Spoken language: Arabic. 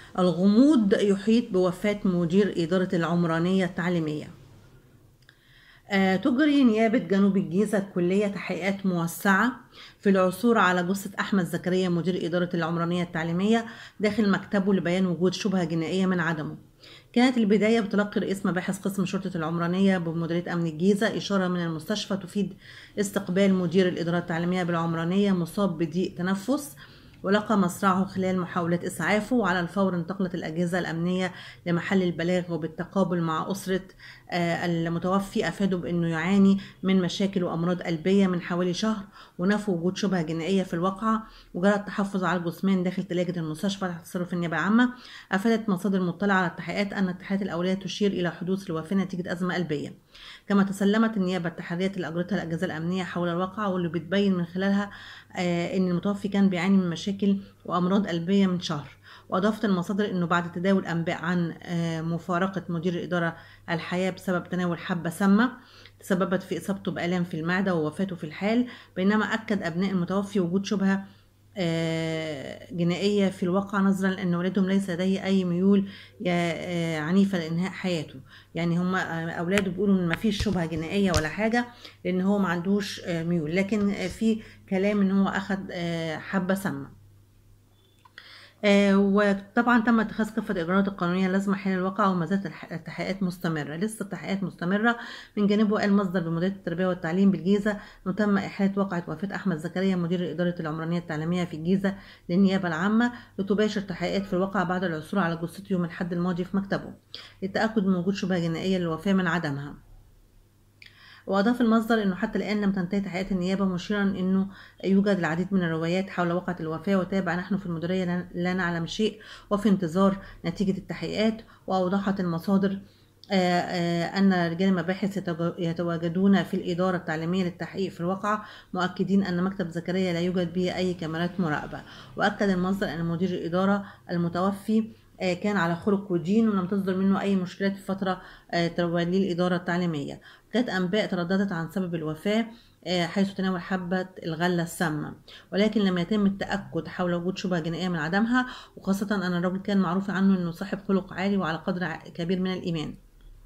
الغموض يحيط بوفاة مدير إدارة العمرانية التعليمية. تجري نيابة جنوب الجيزة الكلية تحقيقات موسعة في العثور على جثة أحمد زكريا مدير إدارة العمرانية التعليمية داخل مكتبه لبيان وجود شبهة جنائية من عدمه. كانت البداية بتلقي رئيس مباحث قسم شرطة العمرانية بمديرية أمن الجيزة إشارة من المستشفى تفيد استقبال مدير الإدارة التعليمية بالعمرانية مصاب بضيق تنفس. ولقى مصرعه خلال محاولة إسعافه وعلى الفور انتقلت الأجهزة الأمنية لمحل البلاغ وبالتقابل مع أسرة آه، المتوفي أفادوا بأنه يعاني من مشاكل وأمراض قلبية من حوالي شهر ونفوا وجود شبهة جنائية في الواقعة. وجرى التحفظ على الجثمان داخل ثلاجة المستشفى تحت تصرف النيابة العامة. أفادت مصادر مطلعة على التحقيقات أن التحقيقات الأولية تشير إلى حدوث الوفاة نتيجة أزمة قلبية. كما تسلمت النيابة التحريات اللي أجرتها الأجهزة الأمنية حول الواقعة واللي بتبين من خلالها آه، أن المتوفي كان بيعاني من مشاكل وأمراض قلبية من شهر. وأضافت المصادر أنه بعد تداول أنباء عن آه، مفارقة مدير الإدارة الحياة بسبب تناول حبة سامة تسببت في إصابته بآلام في المعدة ووفاته في الحال بينما أكد أبناء المتوفي وجود شبهة آه، جنائية في الواقع نظرا لأن والدهم ليس لديه أي ميول آه، عنيفة لإنهاء حياته. يعني هم أولاده بيقولوا إن مفيش شبهة جنائية ولا حاجة لأن هو ما عندوش ميول. لكن في كلام إن هو أخد حبة سامة. وطبعا تم اتخاذ كافة الإجراءات القانونية اللازمة حين الواقع وما زالت التحقيقات مستمرة. لسه التحقيقات مستمرة من جانبه قال مصدر بمديرية التربية والتعليم بالجيزة أنه تم إحالة واقعة وفاة أحمد زكريا مدير إدارة العمرانية التعليمية في الجيزة للنيابة العامة لتباشر تحقيقات في الواقع بعد العثور على جثته يوم الأحد الماضي في مكتبه للتأكد من وجود شبهة جنائية للوفاة من عدمها. وأضاف المصدر أنه حتى الآن لم تنتهي تحقيقات النيابة مشيرا أنه يوجد العديد من الروايات حول وقعة الوفاة وتابع نحن في المديرية لا نعلم شيء وفي انتظار نتيجة التحقيقات. وأوضحت المصادر آه، آه، أن رجال المباحث يتواجدون في الإدارة التعليمية للتحقيق في الواقعة مؤكدين أن مكتب زكريا لا يوجد به أي كاميرات مراقبة. وأكد المصدر أن مدير الإدارة المتوفي كان على خلق ودين ولم تصدر منه أي مشكلات في فترة توليه الإدارة التعليمية. كانت أنباء ترددت عن سبب الوفاة آه، حيث تناول حبة الغلة السامة. ولكن لم يتم التأكد حول وجود شبهة جنائية من عدمها وخاصة أن الرجل كان معروف عنه أنه صاحب خلق عالي وعلى قدر كبير من الإيمان.